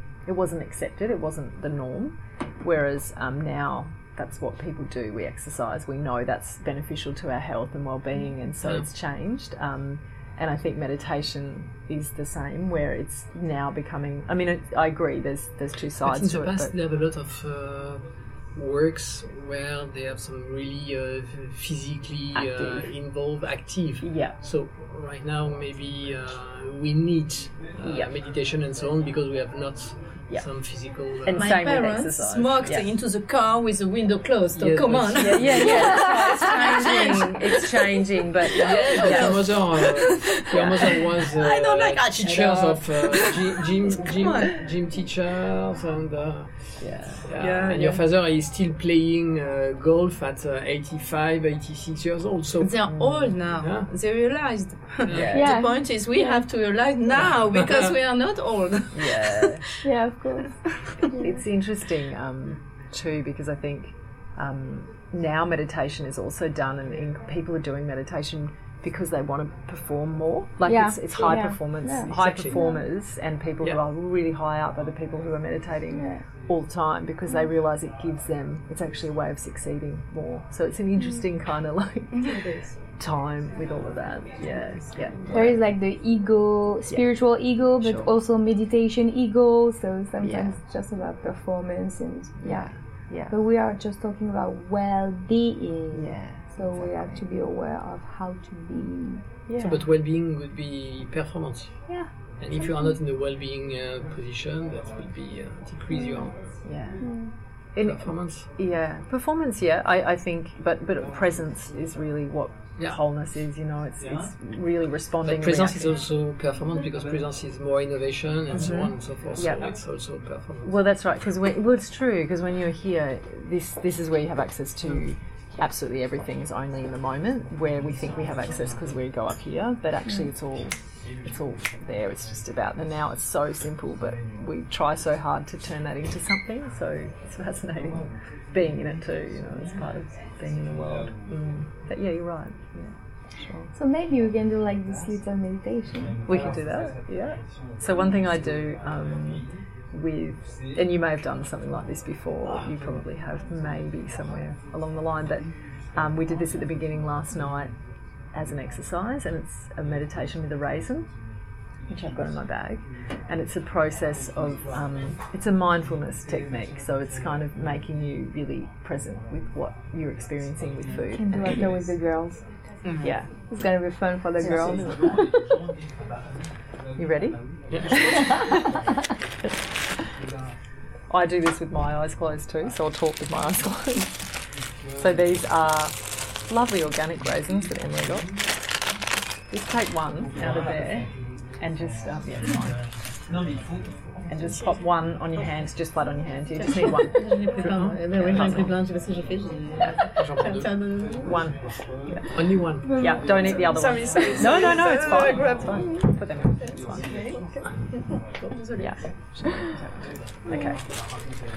it wasn't accepted. It wasn't the norm. Whereas um, now that's what people do. We exercise. We know that's beneficial to our health and well-being, and so Yeah. it's changed. Um, and I think meditation is the same, where it's now becoming. I mean, it, I agree. There's there's two sides to the it. past, they have a lot of uh, works where they have some really uh, physically uh, involved, active. yeah, So right now, maybe uh, we need uh, Yeah. meditation and so on because we have not Yeah. some physical. Uh, And My Same with parents exercise, smoked yeah. into the car with the window closed. So Yes, come on. yeah, yeah, yeah. It's changing. It's changing, but yeah, but your mother, uh, your was uh, I don't like that teachers of uh, gym, gym, gym, gym teachers, and uh, yeah, yeah, Yeah, and your father is still playing uh, golf at uh, 85, 86 years old. So They are old now. Yeah. They realized. Yeah. Yeah. The point is, we have to realize now because we are not old. yeah. yeah, of course. it's interesting um, too because I think um, now meditation is also done, and, and people are doing meditation because they want to perform more. Like Yeah. it's, it's high Yeah. performance, Yeah. high Exactly. performers, and people who are really high up are the people who are meditating Yeah. all the time because they realize it gives them. It's actually a way of succeeding more. So it's an interesting kind of like time with all of that. Yeah, yeah. There is like the ego, spiritual ego, but Sure. also meditation ego. So sometimes it's just about performance and yeah. Yeah. But we are just talking about well-being. Yeah. So we have to be aware of how to be. Yeah. So, but well-being would be performance. Yeah. And if you are not in the well-being uh, position, that will be uh, decrease your yeah. Mm. In, performance. yeah. Performance, yeah, I, I think, but but presence is really what Yeah. wholeness is. You know, it's it's really responding. But presence is also performance because presence is more innovation and so mm-hmm. on and so forth. Yeah. So it's also performance. Well, that's right. Because well, it's true. Because when you're here, this this is where you have access to mm. absolutely everything. Is only in the moment where we think we have access because we go up here, but actually mm. it's all it's all there. It's just about the now. It's so simple, but we try so hard to turn that into something. So it's fascinating being in it too. You know, it's part of being in the world. Mm. But yeah, you're right. Yeah, sure. So maybe we can do like this little meditation. We can do that, yeah. So one thing I do um, with, and you may have done something like this before. You probably have, maybe somewhere along the line. But um, we did this at the beginning last night as an exercise, and it's a meditation with a raisin, which I've got in my bag, and it's a process of, um, it's a mindfulness technique. So it's kind of making you really present with what you're experiencing with food. Can do it though with the girls. Yeah. It's gonna be fun for the girls. You ready? I do this with my eyes closed too, so I'll talk with my eyes closed. So these are lovely organic raisins that Emily got. Just take one out of there and just, it's fine. And just pop one on your hands, just flat on your hands. You just need one. J'en ai pris plein. Ben oui, j'en ai pris plein. Je sais pas ce que j'ai fait. J'en prends deux. J'ai- One. Only one. Yeah, don't eat the other Sorry, one. sorry, No, sorry, no, no, it's fine. It's fine. Put them in. It's fine. Yeah. Okay.